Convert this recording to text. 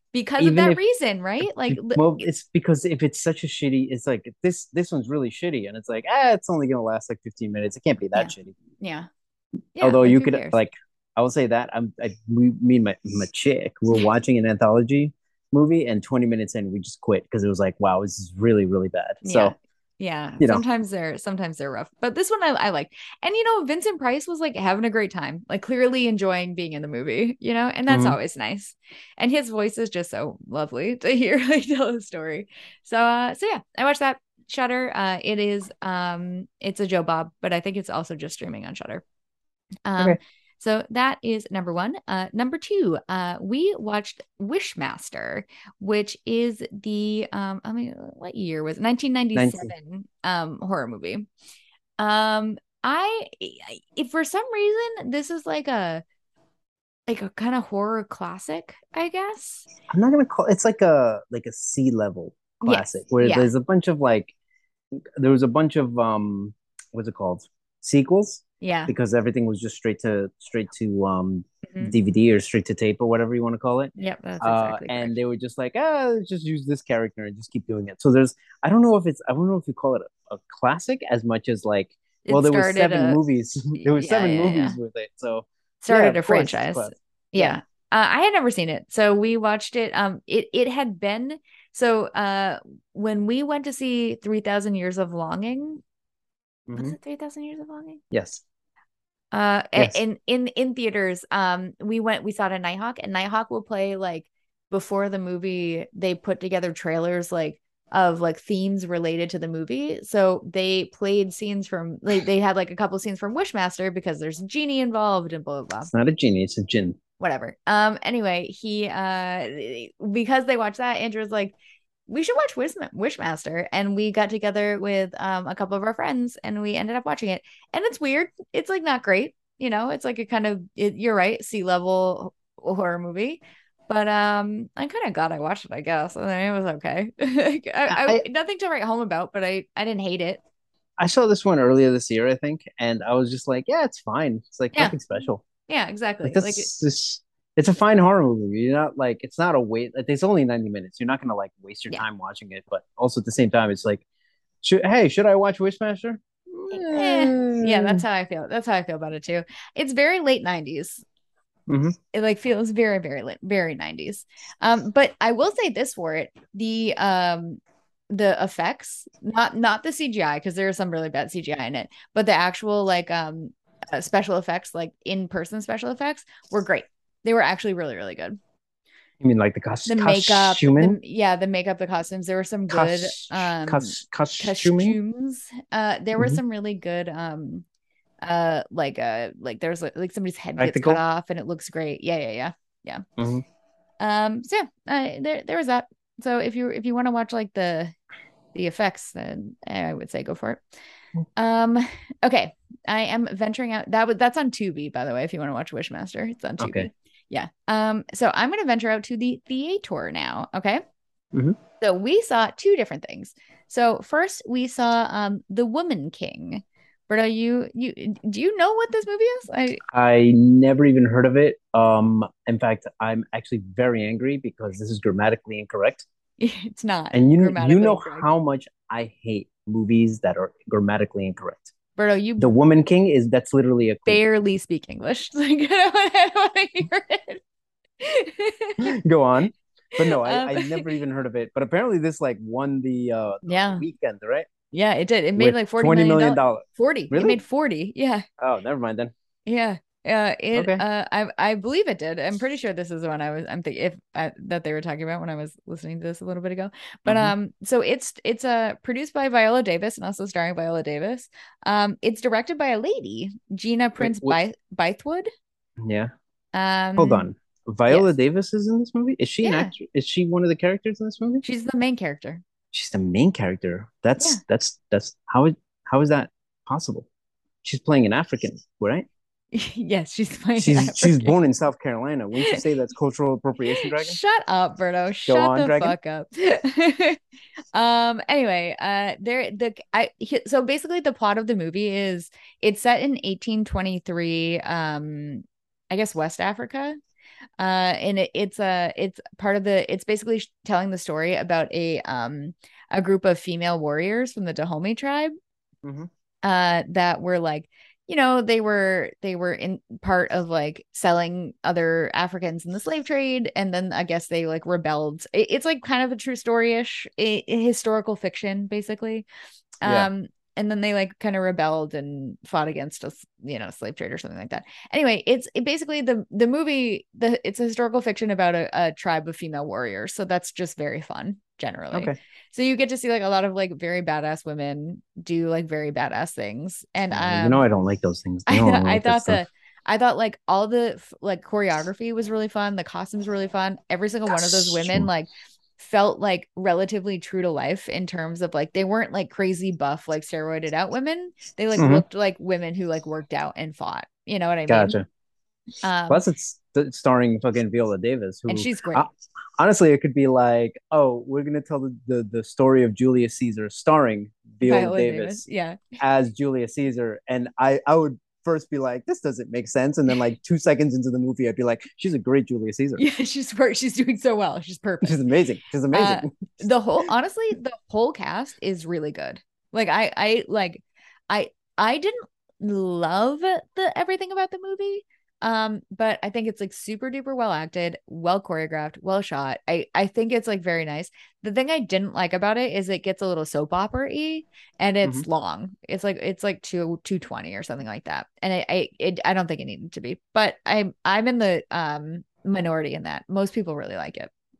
because of that if, reason, right? Like, well, it's because if it's such a shitty, it's like this, this one's really shitty. And it's like, ah, it's only going to last like 15 minutes. It can't be that yeah. shitty. Yeah. Yeah, Although like you could cares? like, I will say that I'm I, we me and my my chick we're watching an anthology movie and 20 minutes in we just quit because it was like wow this is really really bad. Yeah. So yeah, you know. sometimes they're sometimes they're rough, but this one I, I like. And you know, Vincent Price was like having a great time, like clearly enjoying being in the movie, you know, and that's mm-hmm. always nice. And his voice is just so lovely to hear like tell the story. So uh, so yeah, I watched that Shutter. Uh, it is um, it's a Joe Bob, but I think it's also just streaming on Shutter. Um, okay. So that is number one. Uh, number two, uh, we watched Wishmaster, which is the um, I mean, what year was it? 1997 um, horror movie. Um, I, if for some reason this is like a like a kind of horror classic, I guess. I'm not gonna call it's like a like a sea level classic yes. where yeah. there's a bunch of like there was a bunch of um what's it called sequels yeah because everything was just straight to straight to um mm-hmm. dvd or straight to tape or whatever you want to call it yep that's exactly uh, and they were just like ah let's just use this character and just keep doing it so there's i don't know if it's i don't know if you call it a, a classic as much as like it well there were seven a, movies there were yeah, seven yeah, movies with it so started yeah, a franchise course, yeah uh, I had never seen it, so we watched it. Um, it it had been so uh when we went to see Three Thousand Years of Longing, mm-hmm. was it Three Thousand Years of Longing? Yes, uh Yes. in in in theaters um we went we saw it at nighthawk and nighthawk will play like before the movie they put together trailers like of like themes related to the movie so they played scenes from like they had like a couple scenes from wishmaster because there's a genie involved and blah blah blah it's not a genie it's a gin whatever um anyway he uh because they watched that andrew was like we should watch Wish- Wishmaster. And we got together with um, a couple of our friends and we ended up watching it. And it's weird. It's like not great. You know, it's like a kind of, it, you're right, sea level horror movie. But um, I'm kind of glad I watched it, I guess. I mean, it was okay. I, I, I, nothing to write home about, but I, I didn't hate it. I saw this one earlier this year, I think. And I was just like, yeah, it's fine. It's like Yeah. nothing special. Yeah, exactly. Like, that's, Like, this, it's a fine horror movie. You're not like it's not a wait. Like, it's only ninety minutes. You're not gonna like waste your Yeah. time watching it. But also at the same time, it's like, should, hey, should I watch Wishmaster? eh. yeah, that's how I feel. That's how I feel about it too. It's very late 90s. Mhm. It like feels very, very late, very 90s. Um, but I will say this for it: the um, the effects, not not the CGI, because there is some really bad CGI in it, but the actual like um uh, special effects, like in person special effects, were great. They were actually really, really good. you mean like the cos- the makeup, the, costuming? yeah, the makeup, the costumes. There were some good Cos- um, cos- costuming? costumes. Uh, there were Mhm. some really good um, uh, like uh, like there's like, like somebody's head gets Practical? cut off and it looks great. Yeah, yeah, yeah. Mhm. Um, so yeah, uh, there there was that. So if you if you want to watch like the the effects, then eh, I would say go for Hmm. it. Um, okay, I am venturing out. That was that's on Tubi, by the way. If you want to watch Wishmaster, it's on Tubi. Okay. Yeah. Um, so I'm going to venture out to the theater now. Okay. Mhm. So we saw two different things. So first we saw um The Woman King. Berto, you you do you know what this movie is? I I never even heard of it. Um, in fact, I'm actually very angry because this is grammatically incorrect. it's not. And you you grammatically know correct. how much I hate movies that are grammatically incorrect. Berto, you The Woman King is that's literally a quote. barely speak English. Like I don't want to hear it. Go on. But no, I, I Um, never even heard of it. But apparently, this like won the uh, yeah. weekend, right? Yeah, it did. It made With like forty million dollars. dollars. Forty. It Really? made forty. Yeah. Oh, never mind then. Yeah. Uh, it Okay. uh, I I believe it did. I'm pretty sure this is the one I was I'm thinking if I, that they were talking about when I was listening to this a little bit ago. But Mhm. um, so it's it's uh produced by Viola Davis and also starring Viola Davis. Um, it's directed by a lady, Gina Prince what- Byth- Bythewood. Yeah. Um, Hold on. Viola yes. Davis is in this movie. Is she an Yeah. actor? Is she one of the characters in this movie? she's the main character. She's the main character. That's Yeah. that's that's how it how is that possible? She's playing an African, right? yes, she's playing. She's she's African. born in South Carolina. Wouldn't you say that's cultural appropriation, Dragon? Shut up, Berto. Shut on, the Dragon. fuck up. um. Anyway, uh, there the I he- so basically the plot of the movie is it's set in 1823. Um, I guess West Africa. Uh, and it, it's a it's part of the it's basically sh- telling the story about a um a group of female warriors from the Dahomey tribe Mhm. uh that were like you know they were they were in part of like selling other africans in the slave trade and then i guess they like rebelled it, it's like kind of a true story-ish i i- historical fiction basically Yeah. um and then they like kind of rebelled and fought against us you know slave trade or something like that anyway it's it basically the the movie the it's a historical fiction about a, a tribe of female warriors so that's just very fun generally Okay. so you get to see like a lot of like very badass women do like very badass things. And Uh, um, you know I don't like those things. I, You know thought- don't I like that thought stuff. the I thought like all the f- like choreography was really fun. The costumes were really fun. Every single one of those women Costume. like felt like relatively true to life in terms of like they weren't like crazy buff like steroided out women. They like Mhm. looked like women who like worked out and fought. You know what I mean? Gotcha. Um, Plus, it's st- starring fucking Viola Davis, who and she's great. I- honestly, it could be like, oh, we're gonna tell the, the, the story of Julius Caesar, starring Viola, Davis, Yeah. as Julius Caesar, and I I would first be like, this doesn't make sense, and then like two seconds into the movie, I'd be like, she's a great Julius Caesar. Yeah, she's wor- she's doing so well. She's perfect. She's amazing. She's amazing. the whole honestly the whole cast is really good like i i like i i didn't love the everything about the movie um but i think it's like super duper well acted well choreographed well shot i i think it's like very nice the thing i didn't like about it is it gets a little soap opera-y and it's long it's like it's like two 220 or something like that and i i it, i don't think it needed to be but i'm i'm in the um minority in that most people really like it